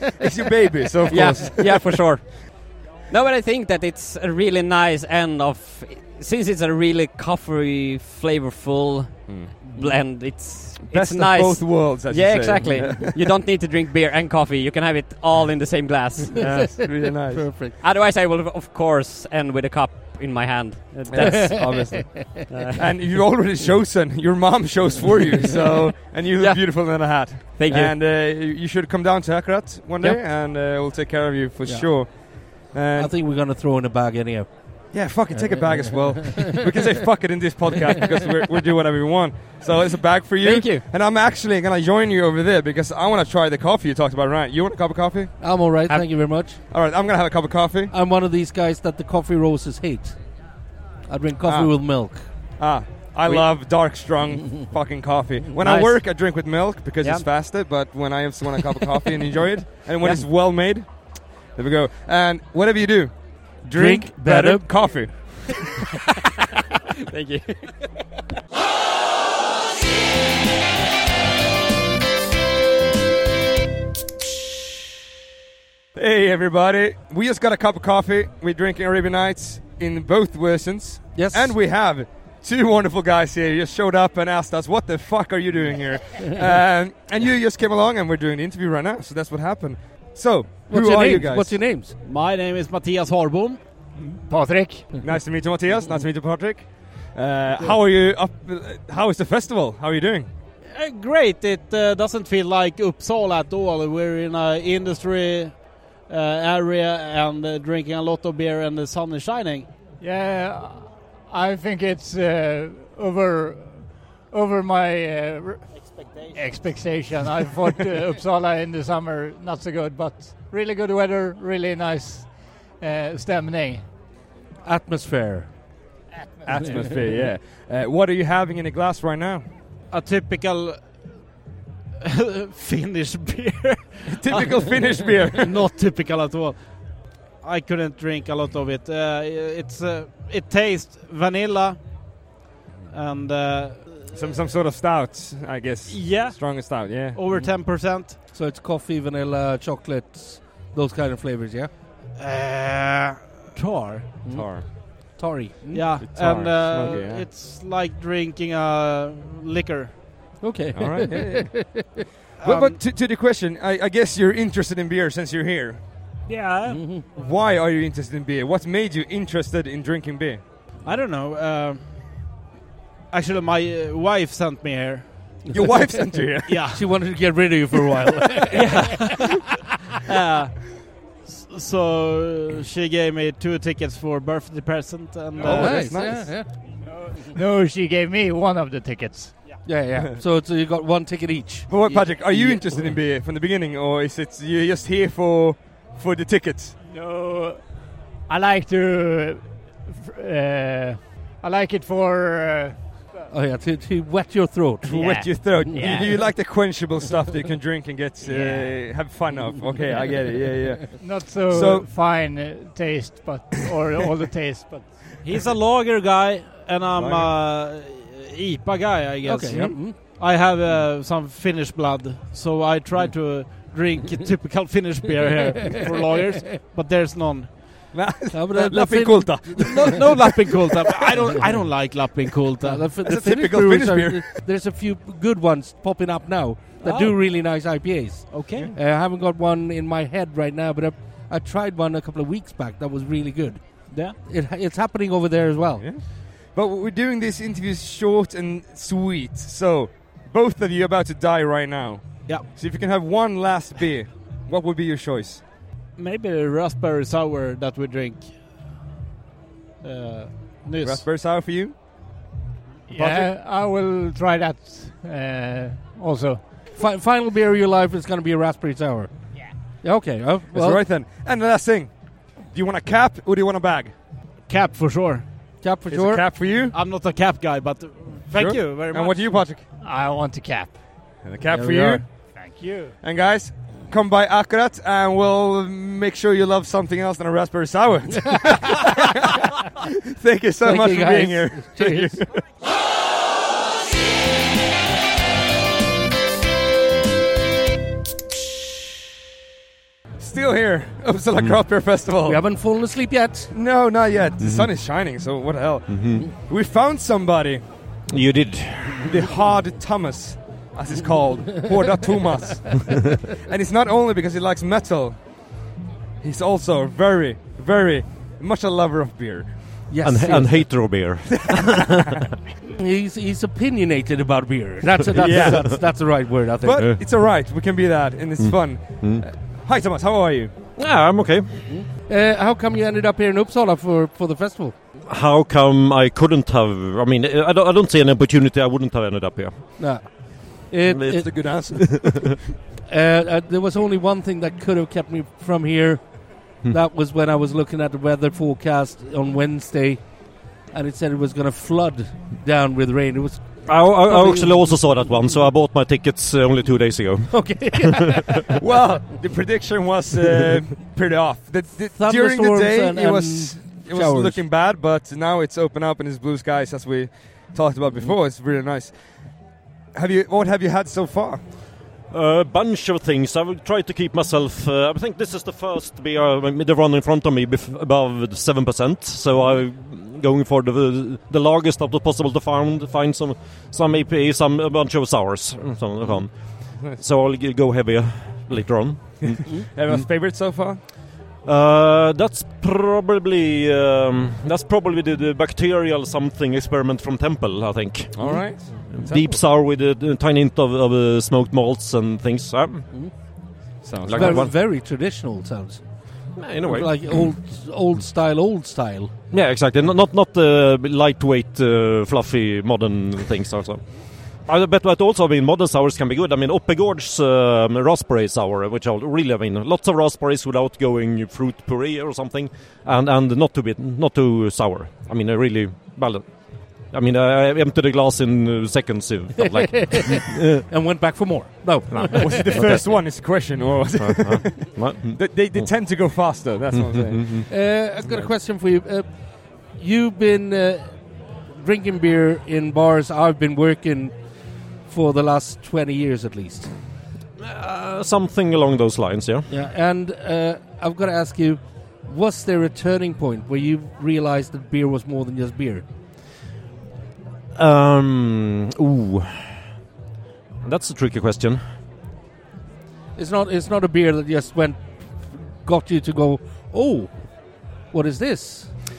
It's your baby, so of yeah, course. yeah, for sure. No, but I think that it's a really nice end of, since it's a really coffee flavorful blend. It's Hmm. Best it's of nice. both worlds, as you yeah, say. exactly. you don't need to drink beer and coffee. You can have it all in the same glass. Yes, really nice. Perfect. Otherwise, I will of course end with a cup in my hand. Uh, That's obviously. and you've already chosen. Your mom chose for you. So, and you look Yeah. beautiful in a hat. thank you. And uh, you you should come down to Akrat one day, Yep. and uh, we'll take care of you for Yeah. sure. And I think we're going to throw in a bag anyhow. Yeah, fuck it. Take a bag as well. we can say fuck it in this podcast because we're, we do whatever we want. So it's a bag for you. Thank you. And I'm actually gonna join you over there because I want to try the coffee you talked about, Ryan. You want a cup of coffee? I'm all right. I'm- thank you very much. All right, I'm gonna have a cup of coffee. I'm one of these guys that the coffee roses hate. I drink coffee Ah. with milk. Ah, I We- love dark, strong fucking coffee. When I Nice. work, I drink with milk because Yeah. it's faster. But when I just want a cup of coffee and enjoy it, and when Yeah. it's well made, there we go. And whatever you do, Drink better coffee. Thank you. Hey everybody, we just got a cup of coffee. We're drinking Arabian Nights in both versions. Yes. And we have two wonderful guys here. You just showed up and asked us, "What the fuck are you doing here?" um, and you just came along, and we're doing the interview right now. So that's what happened. So What's who your are names? you guys? What's your names? My name is Matthias Harbom. Patrik. nice to meet you, Matthias. Nice to meet you, Patrick. Uh, how are you? Up, how is the festival? How are you doing? Uh, great. It uh, doesn't feel like Uppsala at all. We're in an industry uh, area and uh, drinking a lot of beer, and the sun is shining. Yeah, I think it's uh, over over my uh, r- expectation. I thought uh, Uppsala in the summer not so good, but really good weather, really nice uh, stämning. Atmosphere. Atmosphere. Yeah. Uh, what are you having in a glass right now? A typical Finnish beer, Typical Finnish beer. not typical at all. I couldn't drink a lot of it. Uh, it's uh, it tastes vanilla, and uh, Some some sort of stout, I guess. Yeah. Strongest stout, yeah. over ten percent. So it's coffee, vanilla, chocolates, those kind of flavors, yeah? Uh, Tar. Tar. Hmm? Tarry. yeah, It's hard, and uh, smoky, yeah. it's like drinking uh, liquor. Okay. All right. yeah, yeah. Um, Well, but to, to the question, I, I guess you're interested in beer since you're here. yeah, Mhm. Why are you interested in beer? What made you interested in drinking beer? I don't know. Uh, actually, my uh, wife sent me here. Your wife sent you here. Yeah. She wanted to get rid of you for a while. uh, s- so uh, she gave me two tickets for birthday present, and Oh, uh, that's nice. Yeah, No, she gave me one of the tickets. yeah. yeah, yeah. so it's, you got one ticket each. But what, Yeah. Patrick, are you Yeah. interested in beer from the beginning, or is it you're just here for for the tickets? No, I like to. Uh, I like it for. Uh, Oh, yeah, to, to wet your throat. To wet your throat. Yeah. You, you like the quenchable stuff that you can drink and get uh, Yeah. have fun of. Okay, I get it. Yeah, yeah. not so, So- fine uh, taste, but or all the taste, but he's a lager guy, and I'm a IPA guy, I guess. Okay. yeah. mm-hmm. Mhm. I have uh, some Finnish blood, so I try to drink typical Finnish beer here for lawyers, but there's none. uh, Nah, Yeah, but the- the Lappin Fin- kulta. No, no Lappinkulta. I don't. I don't like Lappinkulta. the Fin- That's the a typical brewers Finnish are- beer. Ah. There's a few good ones popping up now that do Oh. really nice IPAs. Okay. Uh, I haven't got one in my head right now, but I, I tried one a couple of weeks back that was really good. Yeah. It, it's happening over there as well. Yeah. But we're doing this interview short and sweet. So both of you are about to die right now. Yeah. So if you can have one last beer, what would be your choice? Maybe the raspberry sour that we drink. Uh, nyss. Raspberry sour for you? yeah, I will try that uh, also. Fi- final beer of your life is going to be a raspberry sour. Yeah. Okay. Oh, That's well, right then. And the last thing, do you want a cap or do you want a bag? Cap for sure. Cap for It's sure. a cap for you. I'm not a cap guy, but thank Sure. you very much. And what do you, Patrick? I want to cap. And a cap There for we you. are. Thank you. And guys, come by Akkurat and we'll make sure you love something else than a raspberry sour. Thank you so Thank much you, for guys. being here. Cheers. Still here, Uppsala Craft Beer Festival. We haven't fallen asleep yet. No, not yet. The Mm-hmm. sun is shining, so what the hell? We found somebody, You did. the Hard Thomas, as it's called, Horda Thomas. and it's not only because he likes metal, he's also very, very much a lover of beer. Yes. And, and hater beer. he's, he's opinionated about beer. That's, that's, Yeah. that's, that's the right word, I think. But it's alright, we can be that, and it's Mm. fun. Hmm. Uh, hi, Thomas, how are you? Ah, yeah, Ah, I'm okay. Uh, how come you ended up here in Uppsala for, for the festival? How come I couldn't have? I mean, I don't, I don't see an opportunity. I wouldn't have ended up here. No. It, It's it- good answer. uh, uh, there was only one thing that could have kept me from here. Hmm. that was when I was looking at the weather forecast on Wednesday, and it said it was going to flood down with rain. It was I, I, I Probably- actually also saw that one, so I bought my tickets uh, only two days ago. okay. well, the prediction was uh, pretty off. The, the, during the Thunderstorms day, and- it and was it was showers. looking bad, but now it's open up and it's blue skies, as we talked about Mm-hmm. before. It's really nice. Have you? What have you had so far? A Uh, bunch of things. I will try to keep myself. Uh, I think this is the first beer, I mean, the one in front of me bef- above seven percent. So I'm going for the the largest that was possible to find. Find some some APA, some a bunch of sours. and So, on. so I'll g- go heavier later on. Everyone's favorite so far? Mm. Uh, that's probably um, that's probably the, the bacterial something experiment from Temple, I think. Mm. All right. Deep sour with a, a tiny hint of, of uh, smoked malts and things. Uh, Mm. Sounds good. Like that very, one. very traditional it sounds. in a way, Like old old style, old style. yeah, exactly. Not not, not uh, lightweight, uh, fluffy, modern things. Also, I bet that also I mean modern sours can be good. I mean Oppegård's um, raspberry sour, which I really I mean lots of raspberries without going fruit puree or something, and and not too bit not too sour. I mean a really balanced. I mean, I I emptied the glass in uh, seconds. It felt like and went back for more. No. was it the first one? Is the question, or was it- Uh-huh. Mm. they, Mm-hmm. they, they tend to go faster? That's what I'm saying. Uh, I've got a question for you. Uh, you've been uh, drinking beer in bars I've been working for the last 20 years at least. Uh, something along those lines, yeah. Yeah, and uh, I've got to ask you, was there a turning point where you realized that beer was more than just beer? Um, ooh, that's a tricky question. It's not. It's not a beer that just went, got you to go. Oh, what is this?